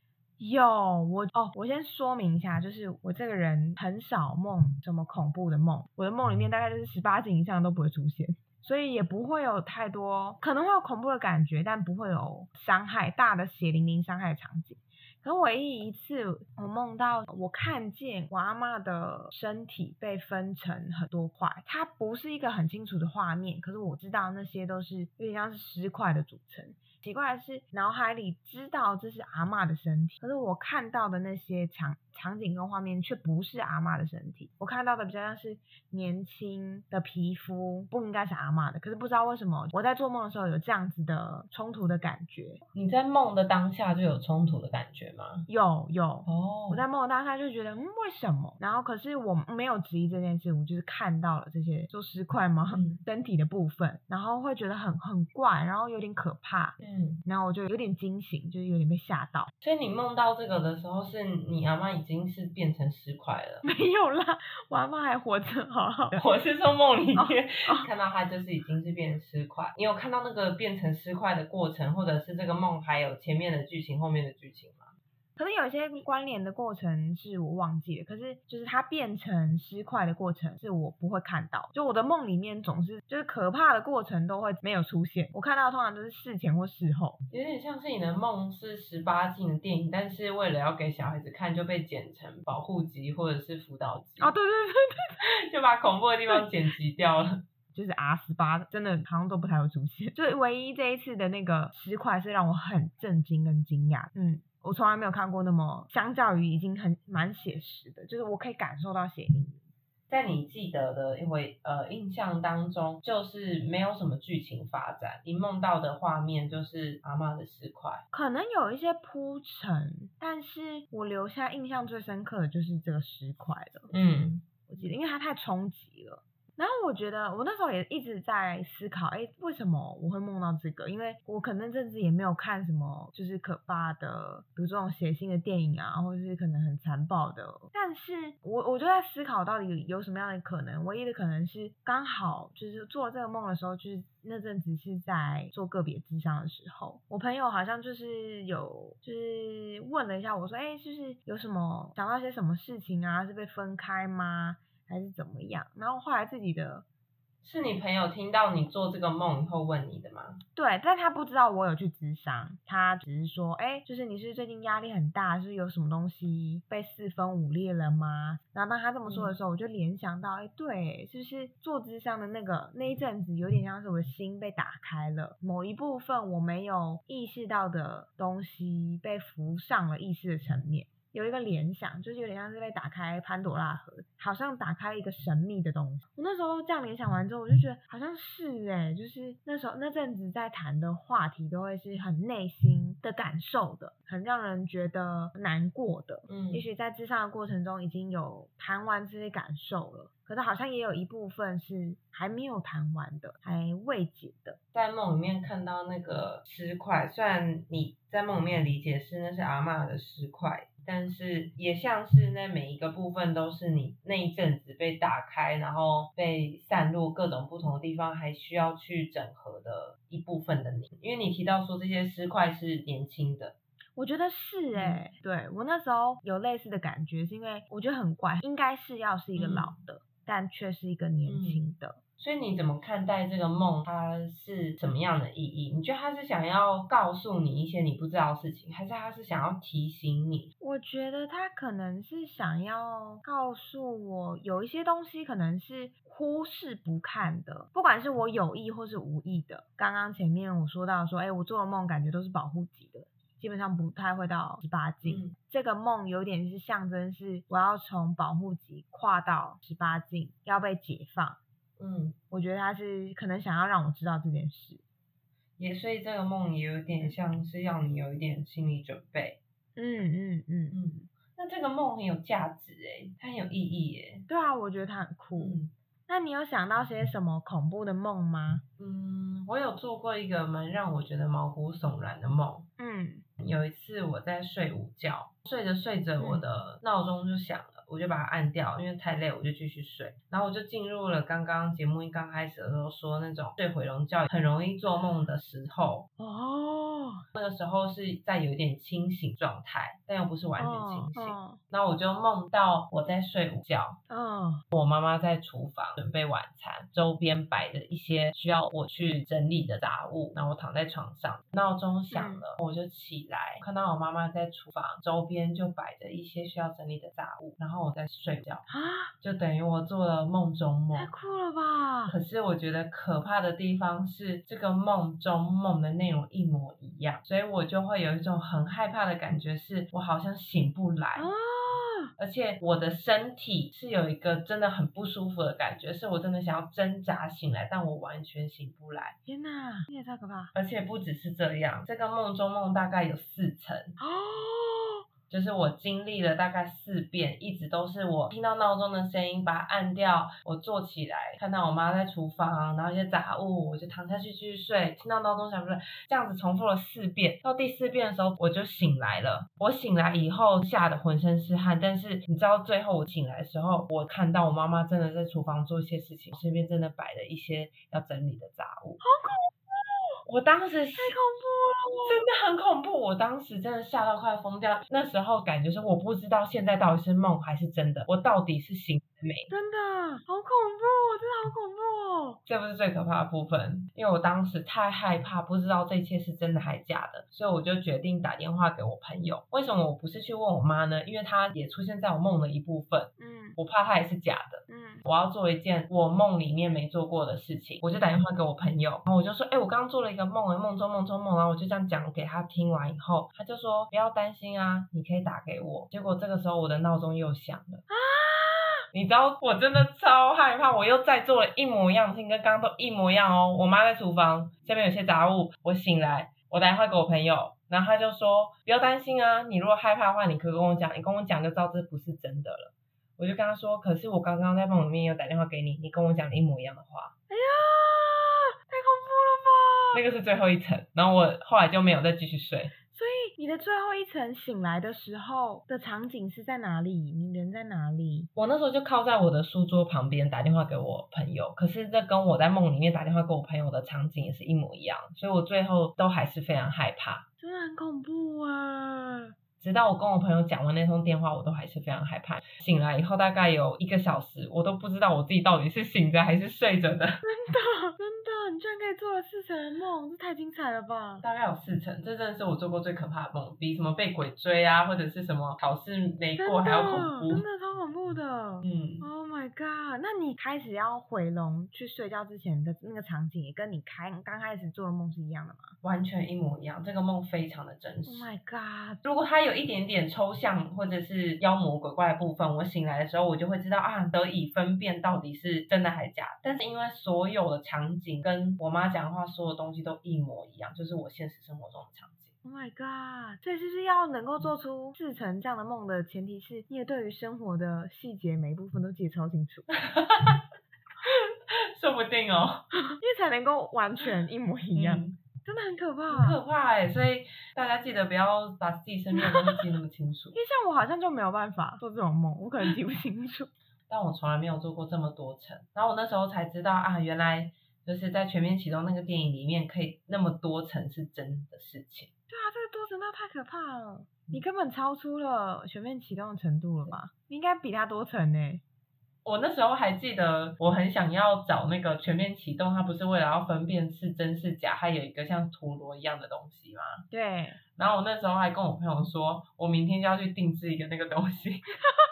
有我哦，我先说明一下，就是我这个人很少梦什么恐怖的梦，我的梦里面大概就是十八禁以上都不会出现，所以也不会有太多，可能会有恐怖的感觉，但不会有伤害大的血淋淋伤害场景。可唯一一次，我梦到我看见我阿嬷的身体被分成很多块，它不是一个很清楚的画面，可是我知道那些都是有点像是尸块的组成。奇怪的是，脑海里知道这是阿嬷的身体，可是我看到的那些场场景跟画面却不是阿嬷的身体，我看到的比较像是年轻的皮肤，不应该是阿嬷的。可是不知道为什么，我在做梦的时候有这样子的冲突的感觉，你在梦的当下就有冲突的感觉吗？有有。哦我在梦当下就觉得，嗯，为什么？然后可是我没有质疑这件事，我就是看到了这些做尸块吗？ 嗯身体的部分，然后会觉得很很怪，然后有点可怕，嗯，然后我就有点惊醒，就是有点被吓到。所以你梦到这个的时候，是你阿妈已经是变成尸块了。 没有啦，我阿妈还活着，好好的。我是说梦里面、哦 看到它就是已经是变成尸块，你有看到那个变成尸块的过程，或者是这个梦还有前面的剧情、后面的剧情吗？可能有一些关联的过程是我忘记了，可是就是它变成尸块的过程是我不会看到，就我的梦里面总是就是可怕的过程都会没有出现，我看到的通常都是事前或事后。有点像是你的梦是十八禁的电影，但是为了要给小孩子看，就被剪成保护级或者是辅导级，哦，对对对，就把恐怖的地方剪辑掉了。就是 R 十八真的好像都不太会出现， 就是唯一这一次的那个尸块是让我很震惊跟惊讶，嗯。我从来没有看过那么，相较于已经很蛮写实的，就是我可以感受到血淋淋。在你记得的回呃印象当中，就是没有什么剧情发展，你梦到的画面就是阿嬷的尸块。可能有一些铺陈，但是我留下印象最深刻的就是这个石块了。嗯，我记得，因为它太冲击了。然后我觉得，我那时候也一直在思考，哎，为什么我会梦到这个？因为我可能甚至也没有看什么，就是可怕的，比如这种血腥的电影啊，或者是可能很残暴的。但是我我就在思考，到底有有什么样的可能？唯一的可能是刚好就是做这个梦的时候，就是那阵子是在做个别智商的时候，我朋友好像就是有就是问了一下我说，哎，就是有什么想到些什么事情啊？是被分开吗？还是怎么样？然后后来自己的是你朋友听到你做这个梦以后问你的吗？对，但他不知道我有去咨商，他只是说，哎，就是你是最近压力很大，是有什么东西被四分五裂了吗？然后当他这么说的时候，我就联想到，哎，对，是不是做咨商的那个那一阵子，有点像是我的心被打开了，某一部分我没有意识到的东西被浮上了意识的层面。有一个联想，就是有点像是被打开潘朵拉盒，好像打开了一个神秘的东西。我那时候这样联想完之后，我就觉得好像是哎、就是那时候那阵子在谈的话题都会是很内心的感受的，很让人觉得难过的。嗯也许在智商的过程中已经有谈完这些感受了，可是好像也有一部分是还没有谈完的，还未解的。在梦里面看到那个尸块，虽然你在梦里面理解是那是阿嬷的尸块，但是也像是那每一个部分都是你那一阵子被打开，然后被散落各种不同的地方，还需要去整合的一部分的你。因为你提到说这些尸块是年轻的，我觉得是哎、嗯对我那时候有类似的感觉，是因为我觉得很怪，应该是要是一个嗯老的，但却是一个年嗯轻的。所以你怎么看待这个梦？它是什么样的意义？你觉得它是想要告诉你一些你不知道的事情，还是它是想要提醒你？我觉得他可能是想要告诉我，有一些东西可能是忽视不看的，不管是我有意或是无意的。刚刚前面我说到说，哎，我做的梦感觉都是保护级的，基本上不太会到十八禁。嗯这个梦有点是象征，是我要从保护级跨到十八禁，要被解放。嗯，我觉得他是可能想要让我知道这件事。也所以这个梦也有点像是要你有一点心理准备。嗯嗯嗯，嗯，那这个梦很有价值诶，它很有意义欸诶。对啊，我觉得他很酷。嗯那你有想到些什么恐怖的梦吗？嗯，我有做过一个蛮让我觉得毛骨悚然的梦。嗯。有一次我在睡午觉，睡着睡着，我的闹钟就响了，我就把它按掉，因为太累，我就继续睡。然后我就进入了刚刚节目一刚开始的时候说那种睡回笼觉很容易做梦的时候，哦，那个时候是在有一点清醒状态，但又不是完全清醒。嗯那我就梦到我在睡午觉，嗯我妈妈在厨房准备晚餐，周边摆的一些需要我去整理的杂物，然后我躺在床上，闹钟响了，我就起来，看到我妈妈在厨房周边就摆着一些需要整理的杂物，然后我在睡觉，啊，就等于我做了梦中梦太。 酷了吧！可是我觉得可怕的地方是，这个梦中梦的内容一模一样，所以我就会有一种很害怕的感觉，是我好像醒不来。啊，而且我的身体是有一个真的很不舒服的感觉，是我真的想要挣扎醒来，但我完全醒不来。天哪，你也太可怕！而且不只是这样，这个梦中梦大概有四层，哦，就是我经历了大概四遍，一直都是我听到闹钟的声音，把它按掉，我坐起来，看到我妈在厨房，然后一些杂物，我就躺下去继续睡，听到闹钟响，不是这样子重复了四遍，到第四遍的时候我就醒来了。我醒来以后吓得浑身是汗，但是你知道最后我醒来的时候，我看到我妈妈真的在厨房做一些事情，身边真的摆了一些要整理的杂物，好恐怖！哦我当时太恐真的很恐怖，我当时真的吓到快疯掉。那时候感觉是我不知道现在到底是梦还是真的，我到底是醒了没？怖了，真的好恐怖，哦真的好恐怖哦！这不是最可怕的部分，因为我当时太害怕，不知道这一切是真的还假的，所以我就决定打电话给我朋友。为什么我不是去问我妈呢？因为她也出现在我梦的一部分，嗯我怕她也是假的。嗯我要做一件我梦里面没做过的事情，我就打电话给我朋友，然后我就说，哎、我刚刚做了一个梦，哎梦中梦中梦，然后我就这样讲给他听完以后，他就说不要担心啊，你可以打给我。结果这个时候我的闹钟又响了。你知道我真的超害怕，我又再做了一模一样的事情，跟刚刚都一模一样哦。我妈在厨房，这边有些杂物，我醒来，我打电话给我朋友，然后他就说不要担心啊，你如果害怕的话，你可以跟我讲，你跟我讲就知道这不是真的了。我就跟他说，可是我刚刚在梦里面有打电话给你，你跟我讲了一模一样的话，啊，哎太恐怖了吧！那个是最后一层。然后我后来就没有再继续睡，所以你的最后一层醒来的时候的场景是在哪里？你人在哪里？我那时候就靠在我的书桌旁边打电话给我朋友，可是这跟我在梦里面打电话给我朋友的场景也是一模一样，所以我最后都还是非常害怕。真的很恐怖啊！ 直到我跟我朋友讲完那通电话，我都还是非常害怕。醒来以后大概有一个小时，我都不知道我自己到底是醒着还是睡着的。真的，你居然可以做了四成的梦，这太精彩了吧！大概有四成，这真的是我做过最可怕的梦，比什么被鬼追啊，或者是什么考试没真过的，还要恐真怖。的超恐怖的。嗯， Oh my god！那你开始要回笼去睡觉之前的那个场景，也跟你开刚开始做的梦是一样的吗完全一模一样，这个梦非常的真实？Oh。my god！如果它有一点点抽象或者是妖魔鬼怪的部分，我醒来的时候我就会知道啊，得以分辨到底是真的还假的。但是因为所有的场景跟我妈讲话所有东西都一模一样，就是我现实生活中的场景。 Oh my god！所以就是要能够做出四成这样的梦的前提是，你也对于生活的细节每一部分都记得超清 楚，说不定哦，因为才能够完全一模一样，嗯真的很可很怕。可怕哎！所以大家记得不要把自己身边的东西记那么清楚因。为像我好像就没有办法做这种梦，我可能记不清 楚。但我从来没有做过这么多层。然后我那时候才知道啊，原来就是在《全面启动》那个电影里面，可以那么多层是真的事情。对啊，这个多层那太可怕了，嗯你根本超出了全面启动的程度了吧？你应该比他多层呢、我那时候还记得，我很想要找那个全面启动，它不是为了要分辨是真是假，它有一个像陀螺一样的东西嘛。对，然后我那时候还跟我朋友说，我明天就要去定制一个那个东西，